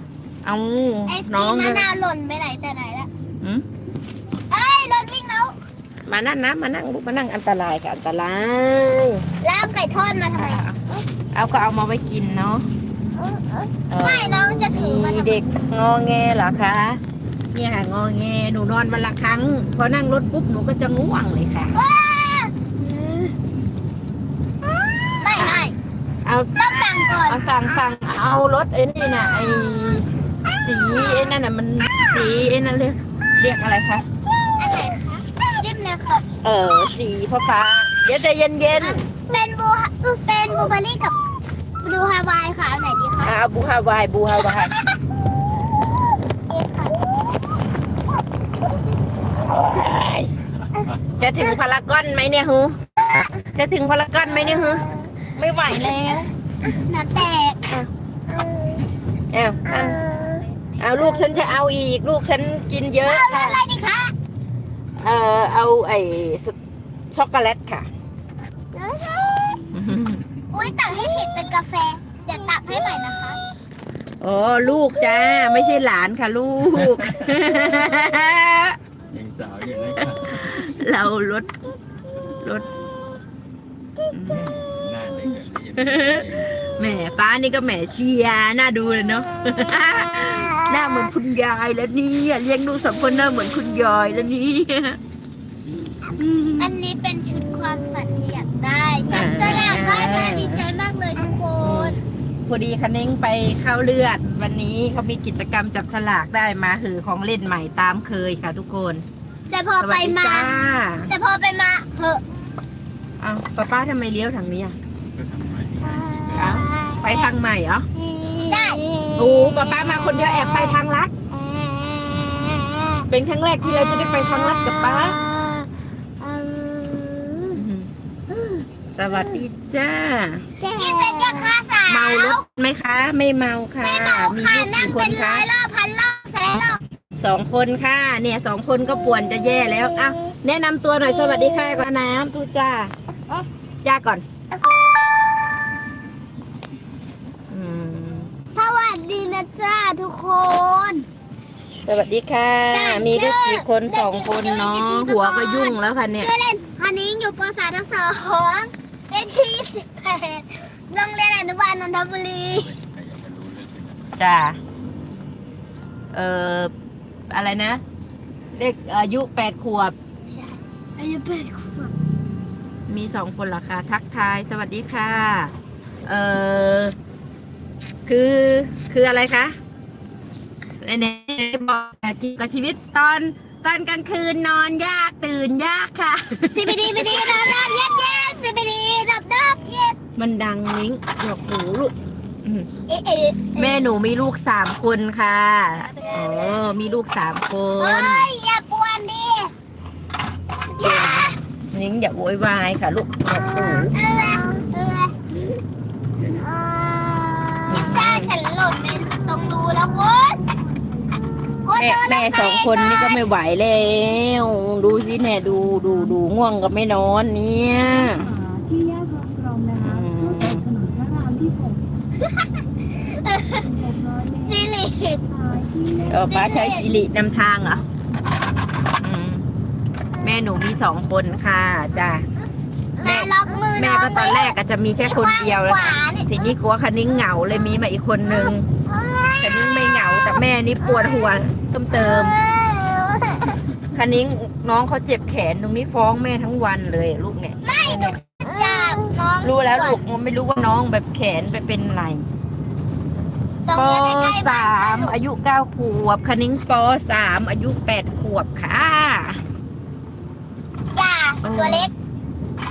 เอาไอศกน้รีองมมะนาวหล่นไปไหนแต่ไหนละหืมเอ้ยรถวิ่งแล้วมานั่งนะมานั่งลูกมานั่งอันตรายค่ะอันตราย แล้วเอาไก่ทอดมาทำไมเอาก็เอามาไว้กินเนาะเออไม่น้องจะถือมามีทำไมเด็กงอแงเหรอคะเนี่ยค่ะงอแงหนูนอนวันละครั้ง พอนั่งรถปุ๊บหนูก็จะง่วงเลยค่ะว้าไม่ไม่ เอาต้องสั่งก่อนเอาสั่งสั่งเอารถไอ้นี่น่ะไอ้สีไอ้นั่นน่ะมันสีไอ้นั่นเรียกเรียกอะไรคะอันไหนคะจิ้มเลยค่ะเออสีฟ้าฟ้าๆเดี๋ยวใจเย็นเย็นเป็นบูฮะเออเป็นบลูเบอร์รี่กับบลูฮาวายค่ะอันไหนดีๆคะอ่าบูฮาวายบูฮาวายเอ๊ะค่ะจะถึงพารากอนไหมเนี่ยฮูจะถึงพารากอนไหมเนี่ยฮู ไม่ไหวแล้วน้ำแตกอ้าวอะเอาลูกฉันจะเอาอีก ลูกฉันกินเยอะเอาเลือค่ะดอะไรดีคะเออเอาไอ้สช็อกโกแลตค่ะ อุ้ยตักให้ผิดเป็นกาแฟ เดี๋ยวตักให้ใหม่นะคะโอ้ลูกจ้า ไม่ใช่หลานค่ะลูก ยังสาวอยู่นะครับเราลดลดหน้าเด็ก แบบนี้แหมป้านี่ก็แหมเชียร์น่าดูเลยเนาะ หน้าเหมือนคุณยายแล้วเนี่ยเลี้ยงดูสองคนหน้าเหมือนคุณยายแล้วนี่อันนี้เป็นชุดความฝันที่อยากได้จับสลากได้มาดีใจมากเลยทุกคนพอดีคะนิ้งไปเข้าเลือด วันนี้เขามีกิจกรรมจับฉลากได้มาหือของเล่นใหม่ตามเคยค่ะทุกคน แต่พอสไปวัสดีมาจ้าแต่พอไปมาเหอะเอาป้าป้าทำไมเลี้ยวทางนี้อะก็ทำไม เอ้าไปทางใหม่เหรอได้โอ้ป้าป้ามาคนเดียวแอบไปทางลัด เป็นครั้งแรกที่เราจะได้ไปทางลัดกับป้า สวัสดีจ้า กินเสร็จยังคะสาวเมารถไหมคะ ไม่เมาค่ะ ไม่เมามีค่ะลูกนั่งกี่คเป็นนคะร้อยรอบพันรอบแสนรอบสองคนค่ะ เนี่ยสองคนก็ป่วนจะแย่แล้วอะแนะนำตัวหน่อยสวัสดีค่ะก่อนน้ำตูจ้าจ้าก่อน สวัสดีนะจ้าทุกคน สวัสดีค่ะจ้ะมีได้กี่คนเด็กสองคนเด็กเนาะเด็กเด็กหัวก็ยุ่งแล้วค่ะเนี่ยชื่อเล่นฮันนี้อยู่ปสามทับสองเลขที่สิบแปดโรงเรียนอนุบาลนนทบุรีใครอยากจะรู้เรื่องนี้จ้าเอ่ออะไรนะ เด็กอายุแปดขวบใช่อายุแปดขวบ มีสองคนเหรอคะทักทาย สวัสดีค่ะ เออ คือคืออะไรคะในในบอกเกี่ยวกับชีวิตตอนตอนกลางคืนนอนยากตื่นยากค่ะซีบีดีบีดีดับดับเย็ดเย็ดซีบีดีดับดับเย็ดมันดังนิ้งหนวกหูลูกอืมเอ๊ะเอ๊ะแม่หนูมีลูกสามคนค่ะอ๋อมีลูกสามคเฮ้น ยอย่ากวนดิอย่านิ้งอย่าโวยวายค่ะลูกหนวกหูเออเออพิซซ่าฉัน หล่นในตรงรูแล้วเว้ยโคตรแม่เดินลแม่ไปสองคนนี่ก็ไม่ไหวแล้ว ดูสิเนี่ยดูดูดูง่วงก็ไม่นอนเนี่ยที่แยกรองกรองน้ำเข้าสู่ถนนพระรามที่หกหกร้อยเมตรซิลิซ้ายที่เลขเออป้าใช้สิรินำทางเหรออืมแม่หนูมีสองคนค่ะจ้ะแม่ล็อกมือแม่ก็ตอนแรกก็จะมีแค่คนเดียวแล้วขวาเนี่ย ทีนี้กลัวคันนิ้งเหงาเลยมีมาอีกคนนึงคันนิ้งไม่เหงาแต่แม่นี่ปวดหัวเติมเติมคันนิ้งน้องเขาเจ็บแขนตรงนี้ฟ้องแม่ทั้งวันเลยลูกเนี่ยเนี่ยจับน้องรู้แล้วลูกไม่รู้ว่าน้องแบบแขนไปเป็นอะไรตรงปเนี้ยใกล้ๆสาบ้านมอายุเก้าขวบคันนิ้งปสามอายุแปดขวบค่ะจ้าตัวเล็ก